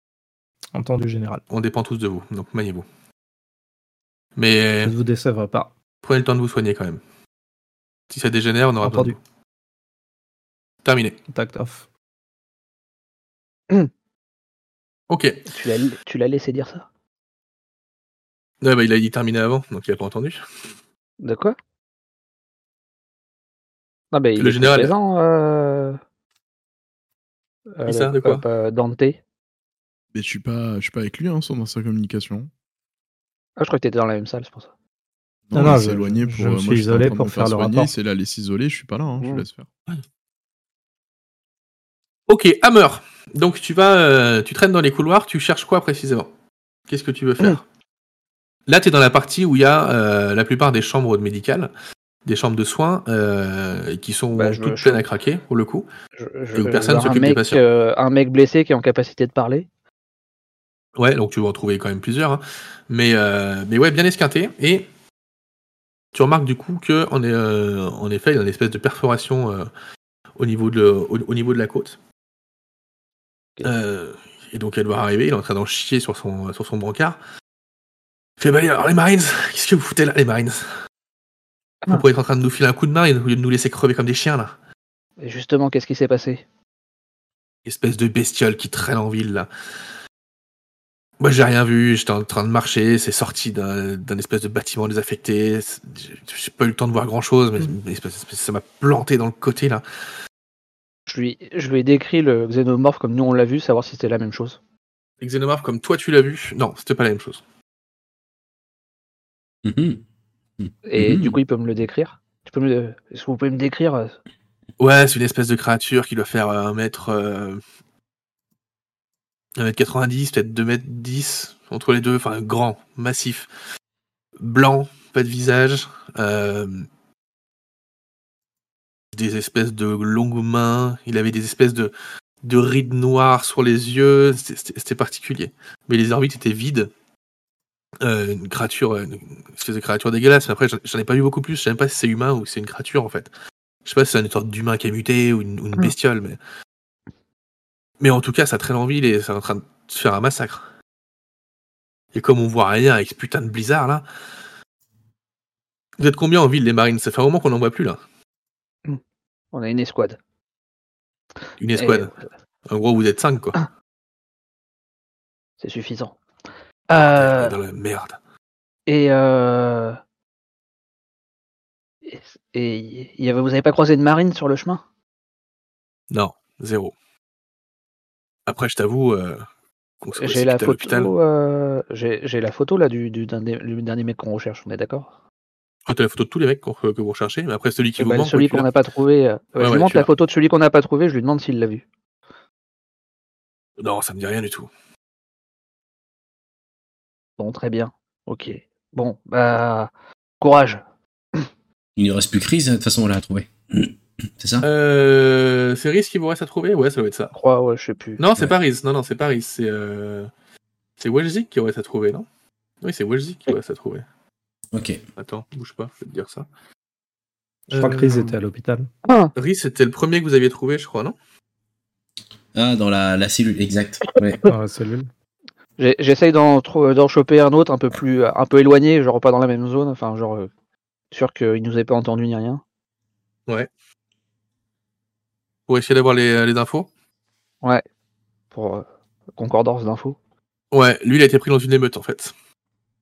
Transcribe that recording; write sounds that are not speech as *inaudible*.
Entendu, général. On dépend tous de vous, donc maniez-vous. Mais Je ne vous décevrai pas. prenez le temps de vous soigner quand même. Si ça dégénère, on aura besoin de Entendu. vous. Terminé. Contact *clears throat* off. Ok. Tu l'as, tu l'as laissé dire ça? Ouais, bah, il a dit terminé avant, donc il a pas entendu. De quoi? Non, mais il Le est général. présent. Euh... Qui ça, de quoi euh, Dante. Mais je suis pas, je suis pas avec lui hein, dans sa communication. Ah, je crois que t'étais dans la même salle, c'est pour ça. Non, non, il je- s'est éloigné je pour. me euh, suis moi, isolé pour me faire le soigner, rapport. C'est là, aller s'isoler, je suis pas là, hein, je Mm. laisse faire. Ok, Hammer. Donc tu vas, euh, tu traînes dans les couloirs, tu cherches quoi précisément? Qu'est-ce que tu veux faire? Là, tu es dans la partie où il y a euh, la plupart des chambres médicales, des chambres de soins, euh, qui sont Bah, toutes je- pleines à craquer pour le coup. Je, je, Et où je personne veux un s'occupe des mec, patients. euh, un mec blessé qui est en capacité de parler? Ouais, donc tu vas en trouver quand même plusieurs, hein. mais euh, mais ouais, bien esquinté. Et tu remarques du coup que en, est, euh, en effet, il y a une espèce de perforation euh, au niveau de au, au niveau de la côte. Euh, et donc elle doit arriver, il est en train d'en chier sur son sur son brancard. Il fait bah, alors les Marines, qu'est-ce que vous foutez là, les Marines? Vous Ah. pourriez être en train de nous filer un coup de main lieu de nous laisser crever comme des chiens là. Et justement, qu'est-ce qui s'est passé? Espèce de bestiole qui traîne en ville là. Moi, j'ai rien vu. J'étais en train de marcher. C'est sorti d'un d'un espèce de bâtiment désaffecté. J'ai pas eu le temps de voir grand chose, mais, espèce- ça m'a planté dans le côté là. Je lui, je lui ai décrit le xénomorphe comme nous on l'a vu, savoir si c'était la même chose. Les xénomorphes, comme toi, tu l'as vu? Non, c'était pas la même chose. Mhm. Et Mhm. du coup, il peut me le décrire. Tu peux me, est-ce que vous pouvez me décrire euh, Ouais, c'est une espèce de créature qui doit faire euh, un mètre. Euh, 1 mètre 90, peut-être 2 mètres 10 entre les deux. Enfin, grand, massif. Blanc, pas de visage. euh, des espèces de longues mains. Il avait des espèces de, de rides noires sur les yeux. C'était particulier. Mais les orbites étaient vides. Euh, une créature, une espèce de créature dégueulasse. Mais après, j'en- ai pas vu beaucoup plus. Je sais même pas si c'est humain ou si c'est une créature en fait. Je sais pas si c'est une sorte d'humain qui a muté ou une, ou une Hmm. bestiole, mais. Mais en tout cas, ça traîne en ville et c'est en train de se faire un massacre. Et comme on voit rien avec ce putain de blizzard là. Vous êtes combien en ville, les marines? Ça fait un moment qu'on n'en voit plus là. On a une escouade. Une escouade. euh, En gros, vous êtes cinq quoi. c'est suffisant. Euh, Dans la merde. et, euh, et, et il y avait, vous avez pas croisé de marine sur le chemin? Non, zéro. Après, je t'avoue euh, se J'ai la photo. euh, J'ai la photo là du, du, d'un des- du dernier mec qu'on recherche. On est d'accord? Ah, t'as la photo de tous les mecs que vous recherchez, mais après celui qui Eh vous manque. Celui qu'on l'as. n'a pas trouvé. euh, ouais, Ouais, je lui montre la photo de celui qu'on n'a pas trouvé. Je lui demande s'il l'a vu. Non, ça me dit rien du tout. Bon, très bien. Ok. Bon, bah courage. Il ne reste plus crise, de toute façon, on l'a trouvé. C'est ça? Euh, c'est Riz qui vous reste à trouver? Ouais, ça doit être ça. Je crois, ouais, je sais plus. Non, c'est Ouais. pas Riz. Non, non, c'est pas Riz. C'est euh... c'est Welzik qui vous reste à trouver, non? Oui, c'est Welzik qui vous reste à trouver. Ok. Attends, bouge pas, je vais te dire ça. Je crois que Euh, Riz était à l'hôpital. Riz, c'était le premier que vous aviez trouvé, je crois, non? Ah, dans la, la cellule, exact. Ouais. Dans la cellule. J'essaye d'en choper un autre un peu plus, un peu éloigné, genre pas dans la même zone. Enfin, genre euh, sûr qu'il nous ait pas entendu ni rien. Pour essayer d'avoir les, les infos Pour euh, concordance d'infos. Ouais, lui, il a été pris dans une émeute, en fait.